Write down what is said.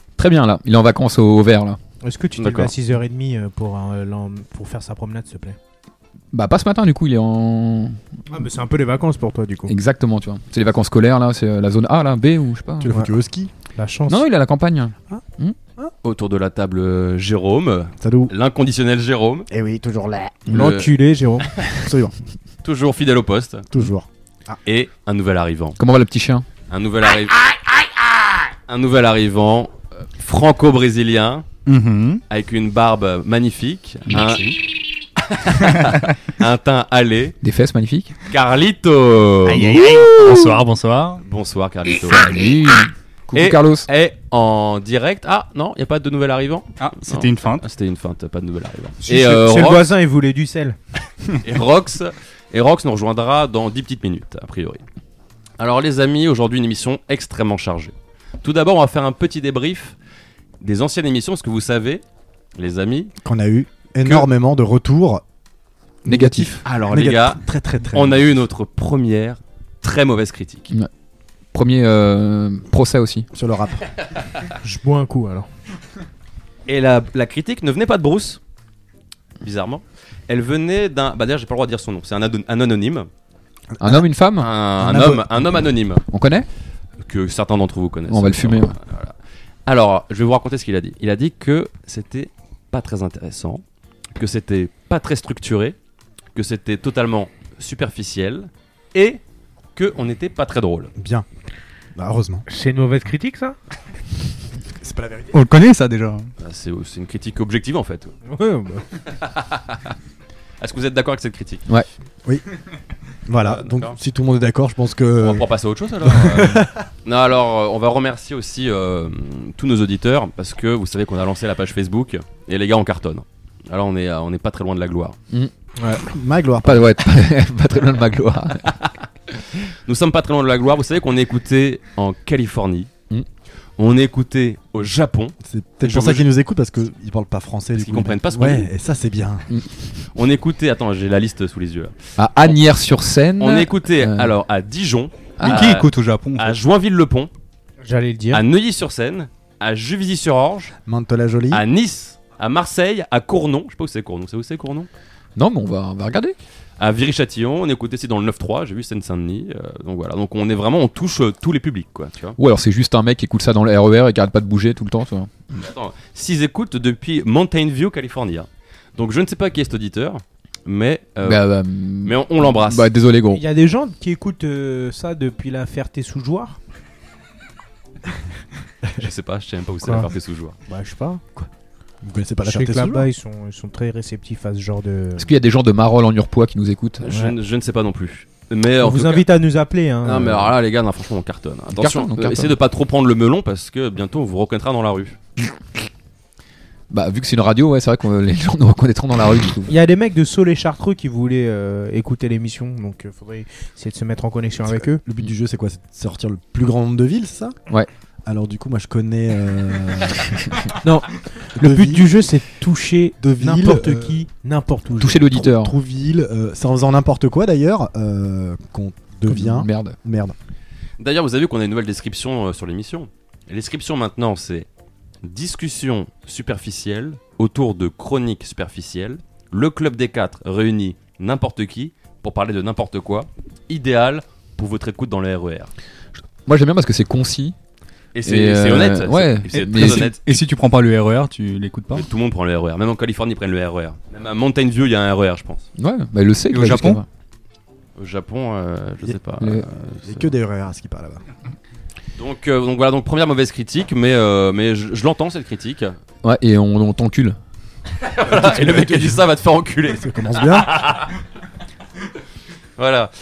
Très bien là, il est en vacances au, au vert là. Est-ce que tu t'es levé D'accord. à 6h30 euh, pour, euh, l'en- pour faire sa promenade, s'il te plaît Bah pas ce matin du coup, il est en... Ah, mais c'est un peu les vacances pour toi, du Oh. coup. Exactement, tu vois. C'est les vacances scolaires là, c'est euh, la zone A là, B ou je sais pas. Tu l'as foutu au ski. La chance. Non, il est à la campagne. Autour de la table, euh, Jérôme. Salut. L'inconditionnel Jérôme. Et Eh oui, toujours là. Le- L'enculé, Jérôme. Absolument. Toujours fidèle au poste. toujours. Et un nouvel arrivant. Comment va le petit chien Un nouvel arrivant. Un nouvel arrivant euh, franco-brésilien. Mm-hmm. avec une barbe magnifique, un, un teint allé. Des fesses magnifiques Carlito Bonsoir, bonsoir. Ah. Bonsoir Carlito. Salut Coucou Et- Carlos Et en direct, ah non, il n'y a pas de nouvel arrivant Ah, non. c'était une feinte. Ah, C'était une feinte, pas de nouvel arrivant. Si, Et, c'est euh, c'est le Rox- voisin, il voulait du sel. et Rox, et Rox nous rejoindra dans 10 petites minutes, a priori. Alors les amis, aujourd'hui une émission extrêmement chargée. Tout d'abord, on va faire un petit débrief des anciennes émissions, parce que vous savez, les amis, Qu'on a eu énormément de retours. Négatif. alors les Négatif. gars, Très, très, très. on a eu notre première très mauvaise critique. Premier euh, procès aussi. Sur le rap. Je bois un coup, alors. Et la, la critique ne venait pas de Bruce, bizarrement. Elle venait d'un. Bah d'ailleurs, j'ai pas le droit de dire son nom. C'est un, ado- un anonyme, Ah. Un homme, une un, femme un abo- homme, un homme anonyme On connaît que certains d'entre vous connaissent. On va le fumer, ouais. Voilà. Alors, je vais vous raconter ce qu'il a dit. Il a dit que c'était pas très intéressant, que c'était pas très structuré, que c'était totalement superficiel et que on n'était pas très drôle. Bien. Bah, heureusement. C'est une mauvaise critique, ça C'est pas la vérité. On le connaît ça déjà. Bah, C'est c'est une critique objective en fait. Ouais, bah. Est-ce que vous êtes d'accord avec cette critique Voilà. Ah, donc, d'accord. si tout le monde est d'accord, je pense On va que. pouvoir passer à autre chose alors. Euh, non, alors euh, on va remercier aussi euh, tous nos auditeurs parce que vous savez qu'on a lancé la page Facebook et les gars on cartonne. Alors on est à- on n'est pas très loin de la gloire. Ma gloire. Pas, ouais, pas très loin de ma gloire. Nous sommes pas très loin de la gloire. Vous savez qu'on est écouté en Californie, Mm. on est écouté au Japon, C'est peut-être Je pour ça vous- qu'ils nous écoutent parce qu'ils parlent pas français. Parce du qu'ils coup, comprennent mais- pas ce qu'on Ouais, et ça, c'est bien. on est écouté. Attends, j'ai la liste sous les yeux. là. À Agnières-sur-Seine. On est écouté Euh. alors à Dijon, Ah. Mais qui écoute au Japon à Joinville-le-Pont, J'allais le dire. à Neuilly-sur-Seine, à Juvisy-sur-Orge, Mantola jolie. Ah. à Nice, à Marseille, à Cournon. Je sais pas où c'est Cournon. C'est où c'est Cournon Non, mais on va, on va regarder. À Viry-Châtillon, on est côté, c'est dans le 9-3, j'ai vu Seine-Saint-Denis. euh, donc voilà, donc on est vraiment, on touche euh, tous les publics, quoi, tu vois. Ou alors c'est juste un mec qui écoute ça dans le RER et qui arrête pas de bouger tout le temps. tu vois. Mm. Attends, s'ils écoutent depuis Mountain View, Californie. hein. Donc je ne sais pas qui est cet auditeur, mais, euh, Bah, bah, mais on, on l'embrasse. Bah désolé gros. Il y a des gens qui écoutent euh, ça depuis la Ferté-sous-Jouarre. Je sais pas, je hein. sais même pas où c'est Quoi la Ferté sous-joie. Bah, je sais pas. Vous connaissez pas la je sais ferté que sous là-bas, ils sont, ils sont très réceptifs à ce genre de. Est-ce qu'il y a des gens de Marolles en Urpois qui nous écoutent Je, ne- je ne sais pas non plus. Mais On en tout vous cas- invite à nous appeler. Hein. Non mais alors là les gars, non, franchement on cartonne. Attention, cartonne, on euh, cartonne. essayez de pas trop prendre le melon parce que bientôt on vous reconnaîtra dans la rue. Bah vu que c'est une radio, ouais, c'est vrai que les gens nous reconnaîtront dans la rue du coup. Il y a des mecs de Saul et Chartreux qui voulaient euh, écouter l'émission, donc il faudrait essayer de se mettre en connexion C'est avec eux. Le but du jeu, c'est quoi C'est de sortir le plus grand nombre de villes, c'est ça Ouais. Alors du coup, moi, je connais. euh, Non, Le but Deauville, du jeu, c'est de toucher Deauville, n'importe euh, qui, n'importe où. Toucher l'auditeur. Trou- Trouville, euh, c'est en faisant n'importe quoi d'ailleurs euh, qu'on devient Merde. merde. D'ailleurs vous avez vu qu'on a une nouvelle description euh, sur l'émission. La description maintenant c'est discussion superficielle autour de chroniques superficielles. Le club des quatre réunit n'importe qui pour parler de n'importe quoi. Idéal pour votre écoute dans le RER. Moi j'aime bien parce que c'est concis. Et c'est Et, c'est euh, honnête. c'est- ouais. c'est Et- très mais- honnête. Et si tu prends pas le RER, tu l'écoutes pas Mais tout le monde prend le RER. Même en Californie, ils prennent le RER. Même à Mountain View, il y a un RER, je pense. Ouais, bah il le sait. Et que au là, Japon jusqu'à- Au Japon, euh, je Y- sais pas. le- euh, Il y a c'est- que des RER à ce qui parle là-bas. donc, euh, donc voilà, donc première mauvaise critique, mais, euh, mais je, je l'entends cette critique. Ouais, et on, on t'encule. et le mec qui dit ça va te faire enculer. Ça commence bien. Voilà.